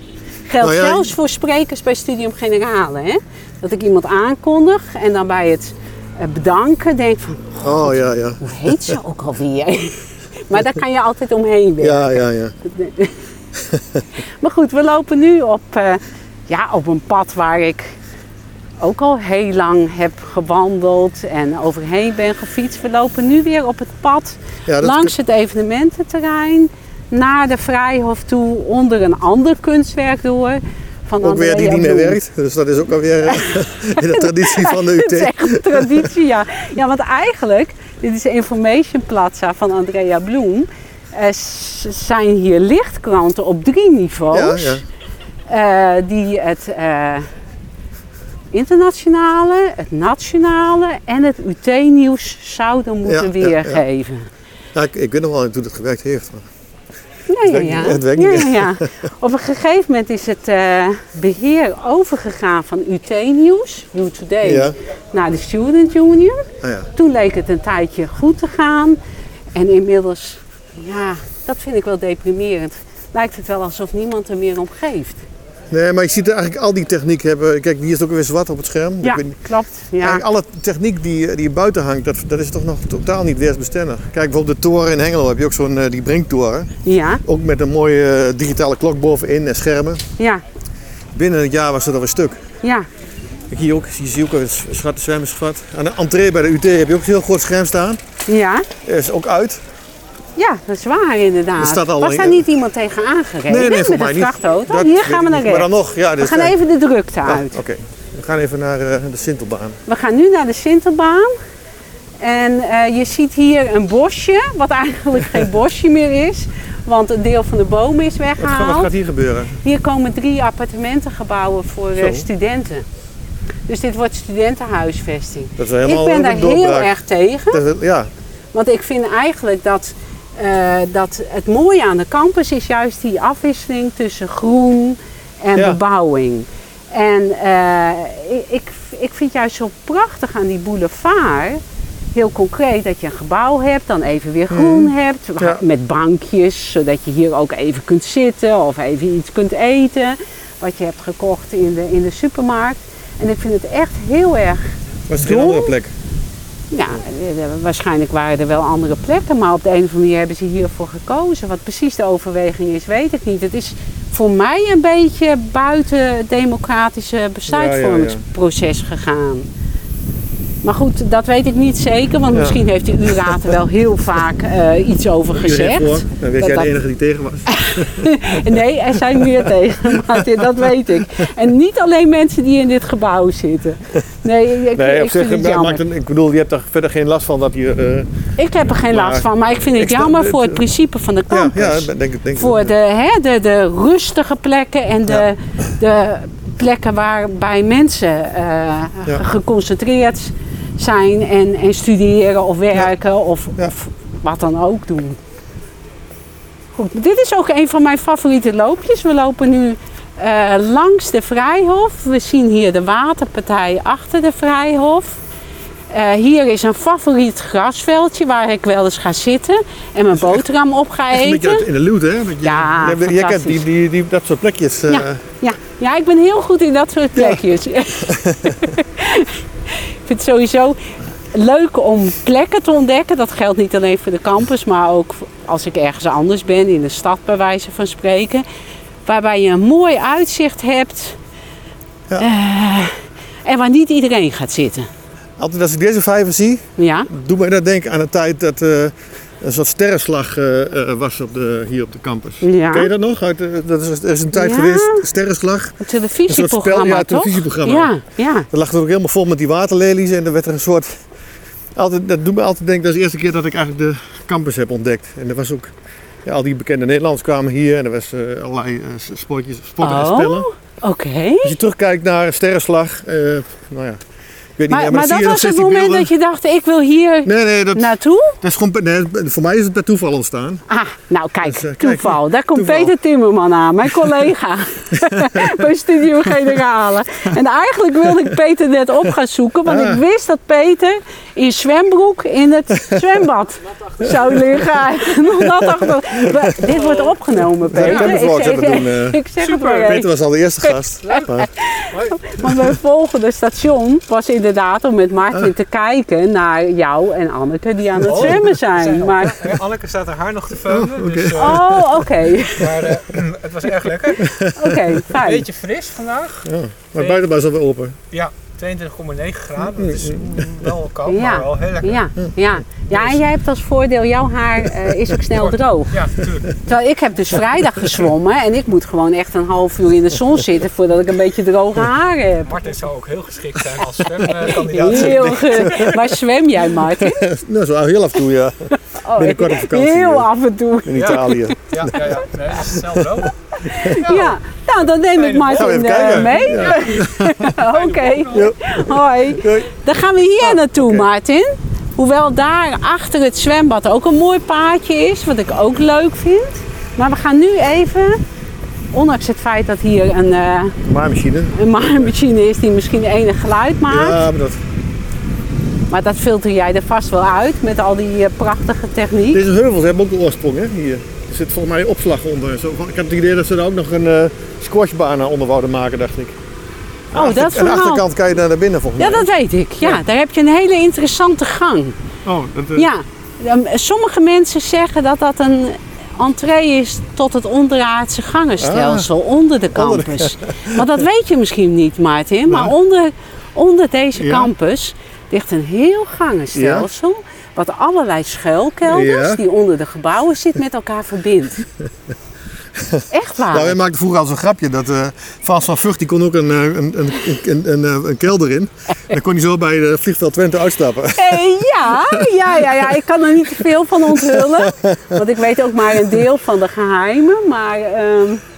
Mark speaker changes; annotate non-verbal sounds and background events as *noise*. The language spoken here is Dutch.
Speaker 1: Geldt
Speaker 2: Nou ja,
Speaker 1: zelfs voor sprekers bij Studium Generale. Hè? Dat ik iemand aankondig en dan bij het eh, bedanken denk van,
Speaker 2: Oh ja, ja.
Speaker 1: hoe heet ze ook alweer? *laughs* maar daar kan je altijd omheen werken.
Speaker 2: Ja, ja, ja. *laughs* *laughs*
Speaker 1: Maar goed, we lopen nu op, eh, ja, op een pad waar ik ook al heel lang heb gewandeld en overheen ben gefietst. We lopen nu weer op het pad
Speaker 2: ja
Speaker 1: langs het evenemententerrein naar de Vrijhof toe onder een ander kunstwerk door van
Speaker 2: Ook weer die niet meer werkt. Dus dat is ook alweer eh, *laughs* in de traditie van de *laughs* UT.
Speaker 1: echt een traditie, ja. Ja, want eigenlijk, dit is de Information Plaza van Andrea Bloem. Er s- zijn hier lichtkranten op drie niveaus.
Speaker 2: ja.
Speaker 1: eh, die het eh, internationale, het nationale en het UT-nieuws zouden moeten
Speaker 2: Ja, ja, ja.
Speaker 1: weergeven.
Speaker 2: Ja, ik, ik weet nog wel hoe het gewerkt heeft. maar-
Speaker 1: Ja, ja, ja. ja,
Speaker 2: niet
Speaker 1: ja, ja. Op een gegeven moment is het eh, beheer overgegaan van UT-nieuws, U Today,
Speaker 2: Ja.
Speaker 1: naar de Student Union.
Speaker 2: Ah, ja.
Speaker 1: Toen leek het een tijdje goed te gaan. En inmiddels, ja, dat vind ik wel deprimerend. Lijkt het wel alsof niemand er meer om geeft.
Speaker 2: Nee, maar je ziet eigenlijk al die techniek hebben. Kijk, hier is ook weer zwart op het scherm. Ik
Speaker 1: Ja,
Speaker 2: niet-
Speaker 1: klopt. Ja.
Speaker 2: Alle techniek die, die buiten hangt, dat, dat is toch nog totaal niet weersbestendig. Kijk, bijvoorbeeld de toren in Hengelo heb je ook zo'n eh, die Brinktoren.
Speaker 1: Ja,
Speaker 2: Ook met een mooie eh, digitale klok bovenin en schermen.
Speaker 1: ja,
Speaker 2: Binnen het jaar was het al een stuk.
Speaker 1: ja.
Speaker 2: Kijk, hier ook, je ziet ook een schat, zwemmersgat. Aan de entree bij de UT heb je ook een heel groot scherm staan.
Speaker 1: Ja,
Speaker 2: Is ook uit.
Speaker 1: Ja, dat is waar inderdaad.
Speaker 2: Er staat al
Speaker 1: Was daar niet iemand tegen aangereden
Speaker 2: Nee, nee, voor mij niet.
Speaker 1: vrachtauto?
Speaker 2: Dat
Speaker 1: Hier gaan we naar
Speaker 2: niet. Maar
Speaker 1: rechts.
Speaker 2: dan nog, ja.
Speaker 1: We gaan even de drukte
Speaker 2: Ja,
Speaker 1: uit.
Speaker 2: Oké, we gaan even naar eh, de Sintelbaan.
Speaker 1: We gaan nu naar de Sinterbaan. En eh, je ziet hier een bosje, wat eigenlijk geen *laughs* bosje meer is. Want een deel van de bomen is
Speaker 2: gaat- wat
Speaker 1: weggehaald.
Speaker 2: gaat hier gebeuren?
Speaker 1: Hier komen drie appartementengebouwen voor eh,
Speaker 2: Zo.
Speaker 1: studenten. Dus dit wordt studentenhuisvesting.
Speaker 2: Dat is wel helemaal
Speaker 1: ik ben daar heel erg tegen.
Speaker 2: Dat is- ja,
Speaker 1: Want ik vind eigenlijk dat, eh, dat het mooie aan de campus is juist die afwisseling tussen groen en
Speaker 2: Ja.
Speaker 1: bebouwing. En eh, ik, ik, vind juist zo prachtig aan die boulevard, heel concreet, dat je een gebouw hebt, dan even weer groen hebt,
Speaker 2: Mhm. Ja.
Speaker 1: met bankjes, zodat je hier ook even kunt zitten of even iets kunt eten, wat je hebt gekocht in de, in de supermarkt. En ik vind het echt heel erg
Speaker 2: was er geen andere plek.
Speaker 1: Ja, eh, waarschijnlijk waren er wel andere plekken, maar op de een of andere manier hebben ze hiervoor gekozen. Wat precies de overweging is, weet ik niet. Het is voor mij een beetje buiten het democratische besluitvormingsproces gegaan. Maar goed, dat weet ik niet zeker, want
Speaker 2: Ja.
Speaker 1: misschien heeft de U-raad er wel heel vaak eh, iets over gezegd.
Speaker 2: voor. Dan weet jij
Speaker 1: dat-
Speaker 2: de enige die tegen was. *laughs*
Speaker 1: Nee, er zijn meer tegen, *laughs* Martin, dat weet ik. En niet alleen mensen die in dit gebouw zitten. Nee, ik,
Speaker 2: Nee,
Speaker 1: ik
Speaker 2: op zich
Speaker 1: vind het
Speaker 2: maakt
Speaker 1: jammer.
Speaker 2: een, ik bedoel, je hebt daar verder geen last van dat hier. eh,
Speaker 1: Ik heb er geen last van, maar ik vind het jammer voor het principe van de
Speaker 2: ja,
Speaker 1: campus.
Speaker 2: ja, denk, denk, denk
Speaker 1: voor de, hè, de, de rustige plekken en de,
Speaker 2: Ja.
Speaker 1: de plekken waarbij mensen
Speaker 2: Ja.
Speaker 1: geconcentreerd zijn en, en studeren of werken of,
Speaker 2: Ja.
Speaker 1: of wat dan ook doen. Goed, dit is ook een van mijn favoriete loopjes. We lopen nu eh, langs de Vrijhof. We zien hier de waterpartij achter de Vrijhof. Eh, hier is een favoriet grasveldje waar ik wel eens ga zitten en mijn *laughs* boterham op ga
Speaker 2: Echt een beetje
Speaker 1: eten.
Speaker 2: in de luwte, hè? Je,
Speaker 1: Ja,
Speaker 2: jij, jij kent die, die, die, dat soort plekjes. eh,
Speaker 1: Ja. Ja, ja, ik ben heel goed in dat soort plekjes. *laughs* *laughs* vind het sowieso leuk om plekken te ontdekken. Dat geldt niet alleen voor de campus, maar ook als ik ergens anders ben, in de stad bij wijze van spreken. Waarbij je een mooi uitzicht hebt
Speaker 2: Ja.
Speaker 1: eh, en waar niet iedereen gaat zitten.
Speaker 2: Altijd als ik deze vijver zie,
Speaker 1: Ja,
Speaker 2: doe mij dat denken aan de tijd dat eh, een soort sterrenslag eh, eh, was op de, hier op de campus.
Speaker 1: Ja.
Speaker 2: Ken je dat nog? Uit, dat is, er is een tijd
Speaker 1: Ja.
Speaker 2: geweest, sterrenslag.
Speaker 1: een televisieprogramma,
Speaker 2: spel- ja, televisieprogramma.
Speaker 1: Ja, ja.
Speaker 2: Dat lag er ook helemaal vol met die waterlelies en er werd er een soort... Altijd, dat doet me altijd denken, dat is de eerste keer dat ik eigenlijk de campus heb ontdekt. En er was ook... Ja, al die bekende Nederlanders kwamen hier en er was allerlei sportjes, sporten en
Speaker 1: Oh,
Speaker 2: spellen.
Speaker 1: oké.
Speaker 2: Als je terugkijkt naar sterrenslag, nou ja, niet
Speaker 1: Maar,
Speaker 2: meer,
Speaker 1: maar dat was het moment
Speaker 2: beelden.
Speaker 1: dat je dacht, ik wil hier
Speaker 2: Nee, nee, dat,
Speaker 1: naartoe?
Speaker 2: dat is gewoon, nee, voor mij is het per toeval ontstaan.
Speaker 1: Ah, nou kijk,
Speaker 2: Dus, eh, kijk,
Speaker 1: toeval. Daar komt
Speaker 2: toeval.
Speaker 1: Peter Timmerman aan, mijn collega *laughs* *laughs* bij Studio Generale. En eigenlijk wilde ik Peter net op gaan zoeken, want
Speaker 2: Ah.
Speaker 1: ik wist dat Peter in zwembroek in het *laughs* zwembad zou liggen. *laughs* Nog nat achter. We- Dit wordt opgenomen,
Speaker 2: Ja,
Speaker 1: Peter. ik,
Speaker 2: hebben doen, eh. *laughs*
Speaker 1: ik zeg het maar
Speaker 2: Peter was al de eerste gast. Maar,
Speaker 1: Want mijn volgende station was inderdaad om met Martin te kijken naar jou en Anneke die aan het
Speaker 3: Oh.
Speaker 1: zwemmen zijn. Maar,
Speaker 3: Ja, Anneke staat er haar nog te filmen.
Speaker 2: Oh, oké.
Speaker 3: dus, eh,
Speaker 1: oh, oké.
Speaker 3: maar eh, het was erg lekker.
Speaker 1: Oké, fijn.
Speaker 3: Beetje fris vandaag.
Speaker 2: ja. maar buiten was alweer open.
Speaker 3: Ja, 22,9 graden. Dat is wel koud,
Speaker 1: Ja.
Speaker 3: maar wel heel lekker.
Speaker 1: Ja, ja. ja, en jij hebt als voordeel, jouw haar eh, is ook snel droog.
Speaker 3: Ja, natuurlijk.
Speaker 1: Terwijl ik heb dus vrijdag gezwommen en ik moet gewoon echt een half uur in de zon zitten voordat ik een beetje droge haren heb.
Speaker 3: Martin zou ook heel geschikt zijn als zwemkandidaat. *laughs*
Speaker 1: Heel ge- Waar zwem jij, Martin? *laughs*
Speaker 2: Nou, zo heel af en toe, ja.
Speaker 1: Oh,
Speaker 2: Binnenkort op vakantie,
Speaker 1: Heel
Speaker 2: ja.
Speaker 1: af en toe.
Speaker 2: In
Speaker 3: Ja.
Speaker 2: Italië.
Speaker 3: Ja, ja, ja. Nee, dat is snel droog.
Speaker 1: Ja, nou dan neem ik Martin
Speaker 2: even
Speaker 1: eh, mee.
Speaker 2: Ja. *laughs*
Speaker 1: Oké,
Speaker 2: Ja. *laughs*
Speaker 1: hoi.
Speaker 2: Doei.
Speaker 1: Dan gaan we hier naartoe, Martin. Hoewel daar achter het zwembad ook een mooi paadje is, wat ik ook leuk vind. Maar we gaan nu even, ondanks het feit dat hier een, eh
Speaker 2: Maaimachine.
Speaker 1: een maaimachine is die misschien enig geluid maakt.
Speaker 2: Ja, maar dat...
Speaker 1: Maar dat filter jij er vast wel uit met al die eh, prachtige techniek.
Speaker 2: Deze heuvels hebben ook oorsprong, hè, hier. Er zit volgens mij opslag onder. Zo, ik had het idee dat ze er ook nog een eh, squashbaan onder wouden maken, dacht ik.
Speaker 1: Oh, dat
Speaker 2: Aan de
Speaker 1: verhaal.
Speaker 2: achterkant kan je daar naar binnen, volgens
Speaker 1: Ja, dat weet ik. Ja,
Speaker 2: Ja.
Speaker 1: daar heb je een hele interessante gang.
Speaker 2: Oh, dat, eh,
Speaker 1: Ja, um, sommige mensen zeggen dat dat een entree is tot het onderaardse gangenstelsel onder de
Speaker 2: Ah. Onder de-
Speaker 1: campus. Want dat weet je misschien niet, Maarten. Maar
Speaker 2: Maar-
Speaker 1: onder, onder deze
Speaker 2: Ja.
Speaker 1: campus ligt een heel gangenstelsel. Wat allerlei schuilkelders
Speaker 2: Ja.
Speaker 1: die onder de gebouwen zit met elkaar verbindt. *laughs* *laughs* Echt waar.
Speaker 2: Nou, wij maakten vroeger al zo'n grapje dat eh Frans van Vught die kon ook een, eh, een, een, een, een, een, een kelder in. En dan kon hij zo bij de vliegveld Twente uitstappen.
Speaker 1: Eh, ja, ja, ja, ja, ik kan er niet te veel van onthullen. Want ik weet ook maar een deel van de geheimen. Maar ehm,